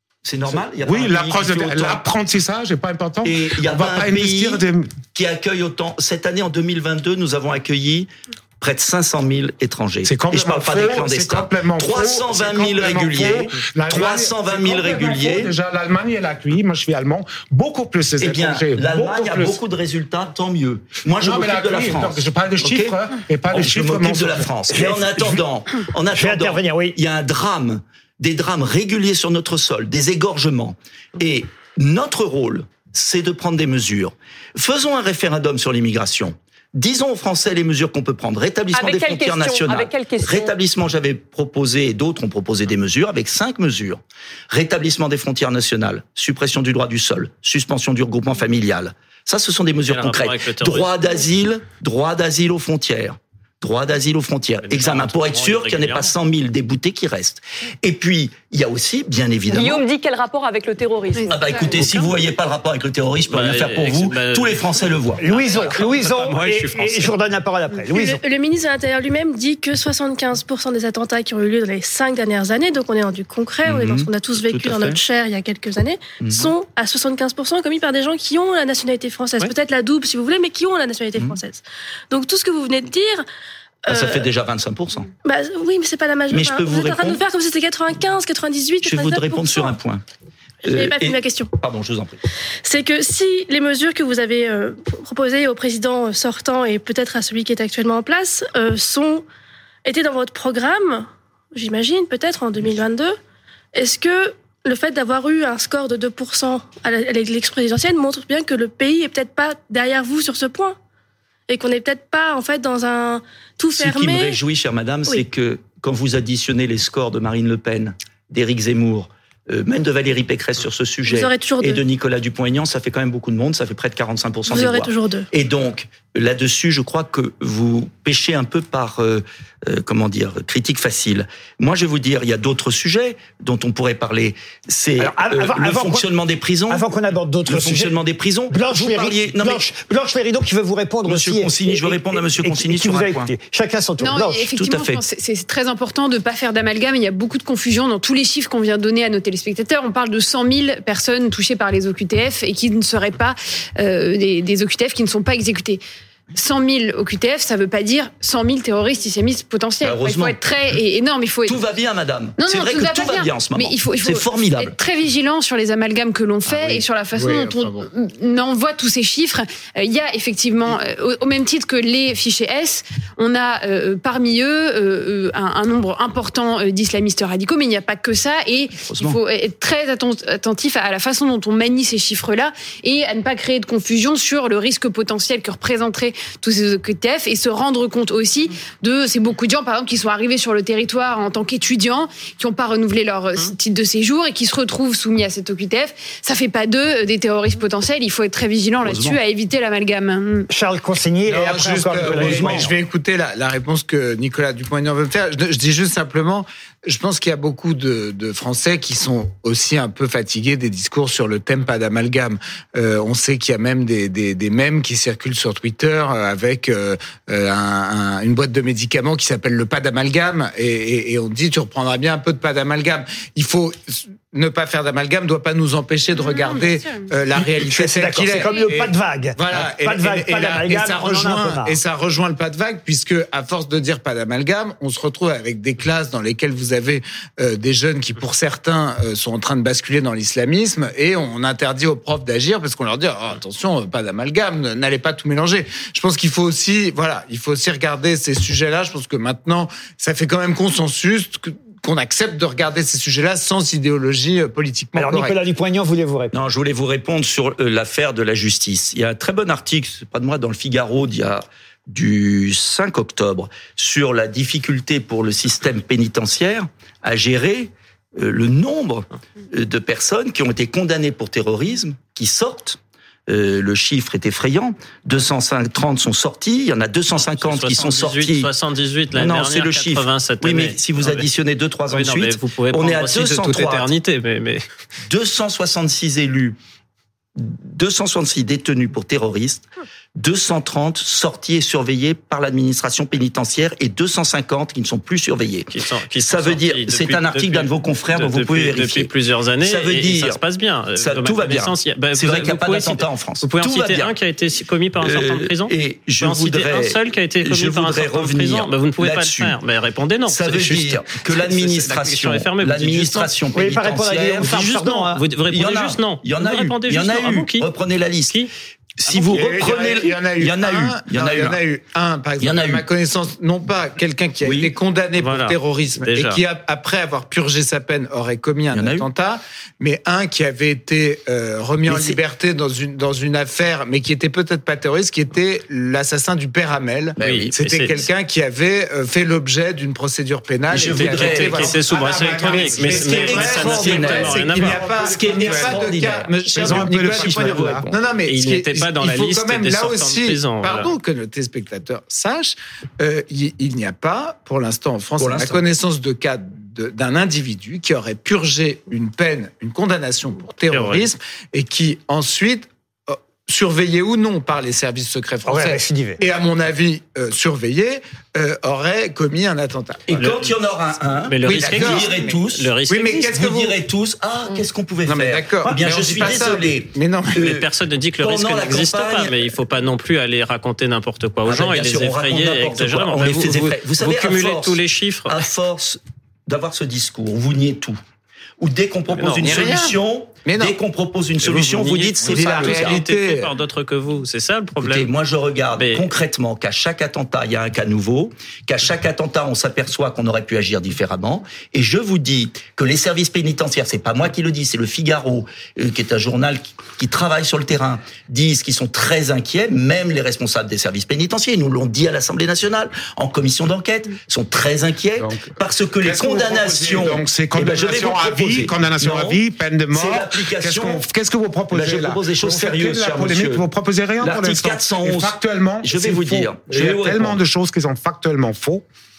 C'est normal. Il y a oui, l'apprentissage n'est pas important. Et il y a pas, un pays qui accueille autant. Cette année, en 2022, nous avons accueilli près de 500 000 étrangers. C'est Et je parle pas des clandestins. 320 000 réguliers. 320 000 réguliers. Déjà, l'Allemagne, elle accueilli, moi je suis allemand, beaucoup plus ces eh bien, L'Allemagne a beaucoup de résultats, tant mieux. Moi, je m'occupe de la France. je parle de chiffres et pas de chiffres. Je m'occupe de la France. Mais en attendant, en attendant, il y a un drame, des drames réguliers sur notre sol, des égorgements. Et notre rôle, c'est de prendre des mesures. Faisons un référendum sur l'immigration. Disons aux Français les mesures qu'on peut prendre. Rétablissement des frontières nationales. Rétablissement, j'avais proposé, et d'autres ont proposé des mesures, avec cinq mesures. Rétablissement des frontières nationales, suppression du droit du sol, suspension du regroupement familial. Ça, ce sont des mesures concrètes. Droit d'asile, droit d'asile aux frontières droit d'asile aux frontières, examen pour être sûr qu'il n'y en ait pas 100 000 déboutés qui restent. Et puis, il y a aussi, bien évidemment... Guillaume dit quel rapport avec le terrorisme Ah bah écoutez, si vous voyez pas le rapport avec le terrorisme, je peux rien bah, faire pour vous. Bah, tous les Français le voient. Louison, Louison, et, et, je redonne la parole après. Le, le, ministre de l'Intérieur lui-même dit que 75% des attentats qui ont eu lieu dans les cinq dernières années, donc on est dans du concret, on est dans ce qu'on a tous vécu dans notre chair il y a quelques années, mhm. sont à 75% commis par des gens qui ont la nationalité française. Peut-être la double si vous voulez, mais qui ont la nationalité mhm. française. Donc tout ce que vous venez de dire... Ah, ça fait déjà 25%. Bah, oui, mais c'est pas la majorité. Mais je peux vous, êtes en train de nous faire comme si c'était 95, 98, Je vais vous répondre sur un point. Je n'ai pas euh, fini ma question. Pardon, je vous en prie. C'est que si les mesures que vous avez euh, proposées au président sortant et peut-être à celui qui est actuellement en place euh, sont étaient dans votre programme, j'imagine, peut-être en 2022, est-ce que le fait d'avoir eu un score de 2% à l'élection présidentielle montre bien que le pays est peut-être pas derrière vous sur ce point? Et qu'on n'est peut-être pas en fait dans un tout fermé. Ce qui me réjouit, chère madame, c'est que quand vous additionnez les scores de Marine Le Pen, d'Éric Zemmour, euh, même de Valérie Pécresse sur ce sujet et de Nicolas Dupont-Aignan, ça fait quand même beaucoup de monde, ça fait près de 45% vous aurez toujours deux. Et donc, là-dessus, je crois que vous pêchez un peu par, euh, euh, comment dire, critique facile. Moi, je vais vous dire, il y a d'autres sujets dont on pourrait parler. C'est euh, le fonctionnement des prisons. Avant qu'on aborde d'autres sujets. Le fonctionnement des prisons. Blanche, vous parliez, non, Blanche, Blanche qui veut vous répondre Monsieur aussi. Consigny, je veux répondre à Monsieur Consigny sur un point. Chacun son tour. Non, Blanche, effectivement, tout à fait. C'est très important de ne pas faire d'amalgame. Il y a beaucoup de confusion dans tous les chiffres qu'on vient de donner à nos téléspectateurs. On parle de 100 000 personnes touchées par les OQTF et qui ne seraient pas euh, des, des OQTF qui ne sont pas exécutés. 100 000 QTF, ça ne veut pas dire 100 000 terroristes islamistes potentiels. il faut être très énorme. Il faut Tout va bien, madame. C'est vrai que tout va bien. en ce moment. Mais il faut, c'est formidable. Être très vigilant sur les amalgames que l'on fait ah et sur la façon dont on envoie tous ces chiffres. Euh, il y a effectivement, euh, au même titre que les fichiers S, on a euh, parmi eux un, nombre important d'islamistes radicaux, mais il n'y a pas que ça. Et il faut être très attentif à la façon dont on manie ces chiffres-là et à ne pas créer de confusion sur le risque potentiel que représenterait tous ces OQTF et se rendre compte aussi de ces beaucoup de gens, par exemple, qui sont arrivés sur le territoire en tant qu'étudiants, qui n'ont pas renouvelé leur euh, hein titre de séjour et qui se retrouvent soumis à cet OQTF. Ça fait pas d'eux euh, des terroristes potentiels. Il faut être très vigilant là-dessus à éviter l'amalgame. Charles Consigny, et après juste, euh, je vais écouter la, réponse que Nicolas Dupont-Aignan veut me faire. Je, je dis juste simplement, je pense qu'il y a beaucoup de, de, Français qui sont aussi un peu fatigués des discours sur le thème pas d'amalgame. Euh, on sait qu'il y a même des, des, des mèmes qui circulent sur Twitter euh, avec euh, un, une boîte de médicaments qui s'appelle le pas d'amalgame et, et, et, on dit tu reprendras bien un peu de pas d'amalgame. Il faut ne pas faire d'amalgame doit pas nous empêcher de regarder euh, la réalité c'est comme le pas de vague. voilà. Pas de vague pas d'amalgame et ça rejoint et ça rejoint le pas de vague puisque à force de dire pas d'amalgame on se retrouve avec des classes dans lesquelles vous avez euh, des jeunes qui pour certains euh, sont en train de basculer dans l'islamisme et on interdit aux profs d'agir parce qu'on leur dit oh, attention pas d'amalgame n'allez pas tout mélanger. Je pense qu'il faut aussi voilà il faut aussi regarder ces sujets là je pense que maintenant ça fait quand même consensus que qu'on accepte de regarder ces sujets-là sans idéologie euh, politiquement Alors Nicolas Dupont-Aignan, voulez vous répondre? Non, je voulais vous répondre sur euh, l'affaire de la justice. Il y a un très bon article, pas de moi, dans le Figaro d'il y a du 5 octobre sur la difficulté pour le système pénitentiaire à gérer euh, le nombre de personnes qui ont été condamnées pour terrorisme, qui sortent euh, le chiffre est effrayant. 230 sont sortis, il y en a 250 qui sont sortis. 78 l'année non, c'est le chiffre. Oui, mais si vous additionnez 2-3 ans de suite, on est à 203. éternité, mais, mais... 266 élus 266 détenus pour terroristes, 230 sortis et surveillés par l'administration pénitentiaire et 250 qui ne sont plus surveillés. Qui sont, qui ça veut dire, c'est un article d'un de vos confrères, dont vous pouvez vérifier. Depuis plusieurs années, ça veut dire, ça se passe bien. Ça, tout va bien. Bah, c'est vrai qu'il n'y a pas d'attentat en France. Vous pouvez en citer un qui a été commis par un sortant de prison Et je vous voudrais un seul qui a été commis par un sortant de prison. Bah, vous ne pouvez pas le faire. Mais répondez non. Ça veut dire que l'administration, l'administration pénitentiaire, vous répondez juste non. Il y en a eu. Il y en a eu. Reprenez la liste. Si vous reprenez, il y en a eu, il y en a eu, il y en a eu, un, par exemple, à ma connaissance, non pas quelqu'un qui a été condamné pour terrorisme et qui après avoir purgé sa peine aurait commis un attentat, mais un qui avait été euh, remis en liberté dans une dans une affaire, mais qui était peut-être pas terroriste, qui était l'assassin du père Hamel. Ben C'était quelqu'un qui avait euh, fait l'objet d'une procédure pénale. Je voudrais qui était sous bracelet électronique, mais ça n'a strictement rien à voir. Ce qui est extraordinaire. Non, non, mais il n'était pas dans la liste des sortants de prison. Pardon que nos téléspectateurs sachent, euh, il n'y a pas, pour l'instant en France, la connaissance de cas d'un individu qui aurait purgé une peine, une condamnation pour terrorisme et qui ensuite surveillé ou non par les services secrets français, et à mon avis euh, surveillé, euh, aurait commis un attentat. Et quand il y en aura un, mais le risque vous direz tous, le risque oui, mais qu'est-ce que vous, direz tous Ah, qu'est-ce qu'on pouvait non, mais faire Eh bien, je suis désolé. mais non, mais personne ne dit que le risque n'existe pas. Mais il faut pas non plus aller raconter n'importe quoi aux ah, gens et les effrayer exagérément. Effrayer. Vous savez, cumulez tous les chiffres. À force d'avoir ce discours, vous niez tout ou dès qu'on propose une solution, dès qu'on propose une solution, vous, dites c'est pas la réalité par d'autres que vous. C'est ça le problème. moi je regarde concrètement qu'à chaque attentat il y a un cas nouveau, qu'à chaque attentat on s'aperçoit qu'on aurait pu agir différemment. Et je vous dis que les services pénitentiaires, c'est pas moi qui le dis, c'est le Figaro, euh, qui est un journal qui, travaille sur le terrain, disent qu'ils sont très inquiets. Même les responsables des services pénitentiaires, ils nous l'ont dit à l'Assemblée nationale en commission d'enquête, sont très inquiets parce que les condamnations, donc c'est condamnation à vie, condamnation à vie, peine de mort. Qu'est-ce que vous proposez là Je propose des choses sérieuses, cher monsieur. Vous proposez rien pour l'instant. 411. Factuellement, je vais vous dire. Il y a tellement de choses qui sont factuellement faux.